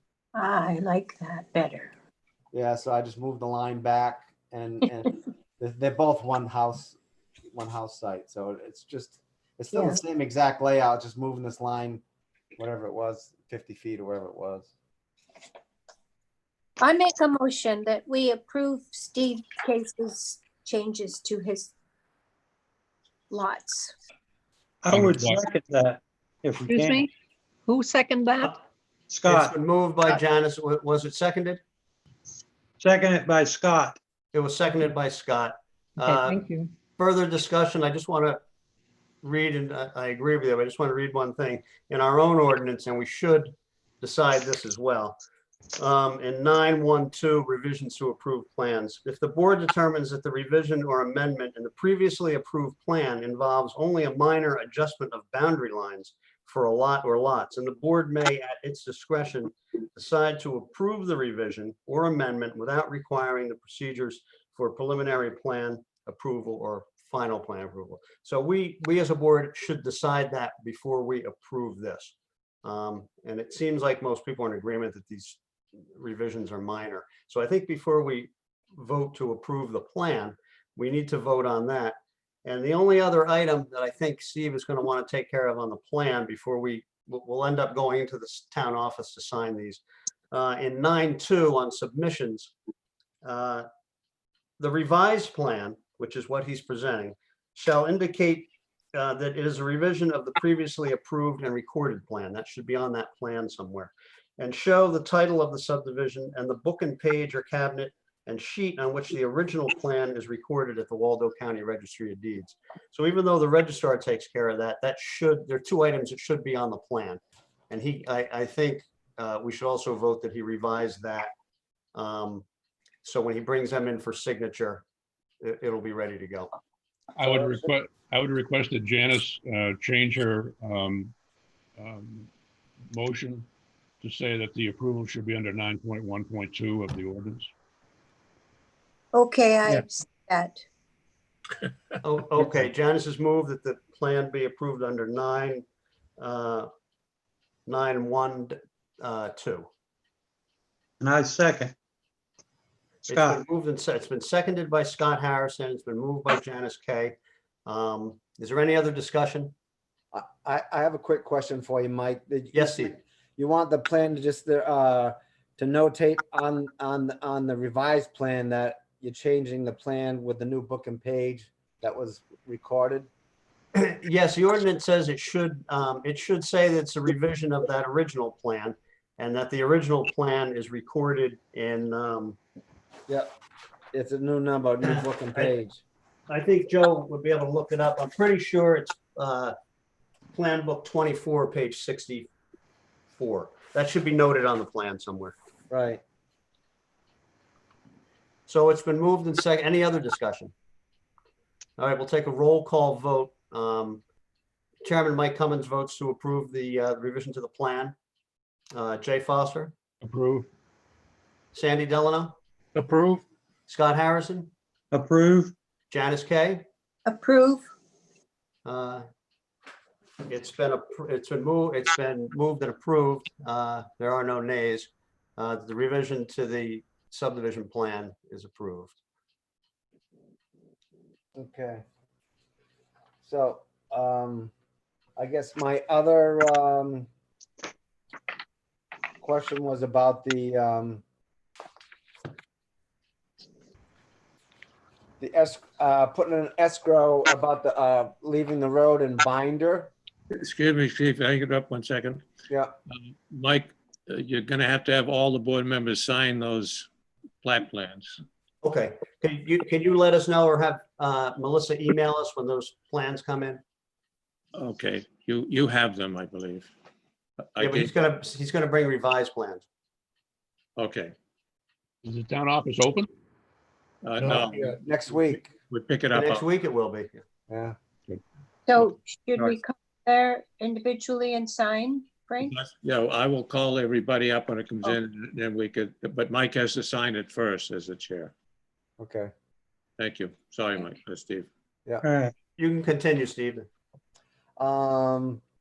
I like that better. Yeah, so I just moved the line back and, and they're, they're both one house, one house site. So it's just, it's still Yeah. the same exact layout, just moving this line, whatever it was, 50 feet or whatever it was. I make a motion that we approve Steve Case's changes to his lots. I would Yeah. second that if we Excuse can. me? Who seconded that? It's Scott, been moved by Janice. Wa- Was it seconded? second it by Scott. It was seconded by Scott. Okay, Uh, thank you. Further discussion, I just want to read, and I I agree with you, but I just want to read one thing. In our own ordinance, and we should decide this as well. Um, In 912 revisions to approved plans, if the board determines that the revision or amendment in the previously approved plan involves only a minor adjustment of boundary lines for a lot or lots, and the board may, at its discretion, decide to approve the revision or amendment without requiring the procedures for preliminary plan approval or final plan approval. So we, we as a board should decide that before we approve this. Um, And it seems like most people are in agreement that these revisions are minor. So I think before we vote to approve the plan, we need to vote on that. And the only other item that I think Steve is going to want to take care of on the plan before we, we'll we'll end up going into the s- town office to sign these. Uh, In nine two on submissions, uh, the revised plan, which is what he's presenting, shall indicate uh, that it is a revision of the previously approved and recorded plan. That should be on that plan somewhere. And show the title of the subdivision and the book and page or cabinet and sheet on which the original plan is recorded at the Waldo County Registry of Deeds. So even though the registrar takes care of that, that should, there are two items that should be on the plan. And he, I, I think uh, we should also vote that he revised that um, so when he brings them in for signature, it, it'll be ready to go. I would request, I would request that Janice uh, change her um, um, motion to say that the approval should be under 9.1.2 of the ordinance. Okay, I see that. Oh, okay, Janice has moved that the plan be approved under nine, uh, nine, one, uh, two. And I second. It's been Scott, moved and, se- it's been seconded by Scott Harrison, it's been moved by Janice Kay. Um, is there any other discussion? I, I, I have a quick question for you, Mike. Did you- Yes, Steve. You want the plan to just, uh, to notate on, on, on the revised plan that you're changing the plan with the new book and page that was recorded? Yes, the ordinance says it should, um, it should say that it's a revision of that original plan and that the original plan is recorded in, um, Yep. It's a new number, new book and page. I think Joe would be able to look it up. I'm pretty sure it's uh, Plan Book 24, page 64. That should be noted on the plan somewhere. Right. So it's been moved and second. Any other discussion? All right, we'll take a roll call vote. Um, Chairman Mike Cummins votes to approve the uh, revision to the plan. Uh, Jay Foster, Approve? Sandy Delano, approve, Scott Harrison, approve, Janice Kay. Approve? Uh, It's been, appro- it's been moved, it's been moved and approved. Uh, There are no nays. Uh, The revision to the subdivision plan is approved. Okay. So, um, I guess my other, um, question was about the, um, the es, uh, putting an escrow about the, uh, leaving the road and binder. Excuse me, Chief, hang it up one second. Yeah. Um, Mike, uh, you're gonna have to have all the board members sign those plat plans. Okay, can you, can you let us know or have uh, Melissa email us when those plans come in? Okay, you, you have them, I believe. I Yeah, but he's gave, gonna, he's gonna bring revised plans. okay, Is the town office open? uh, No. no, Next week. we pick it up. Next week it will be. Yeah. So should we come there individually and sign, Frank? Uh, Yeah, I will call everybody up when it Oh. comes in, and then we could, but Mike has to sign it first as the chair. Okay. Thank you. Sorry, Mike, Uh, Steve. all right. You can continue, Steve. Um,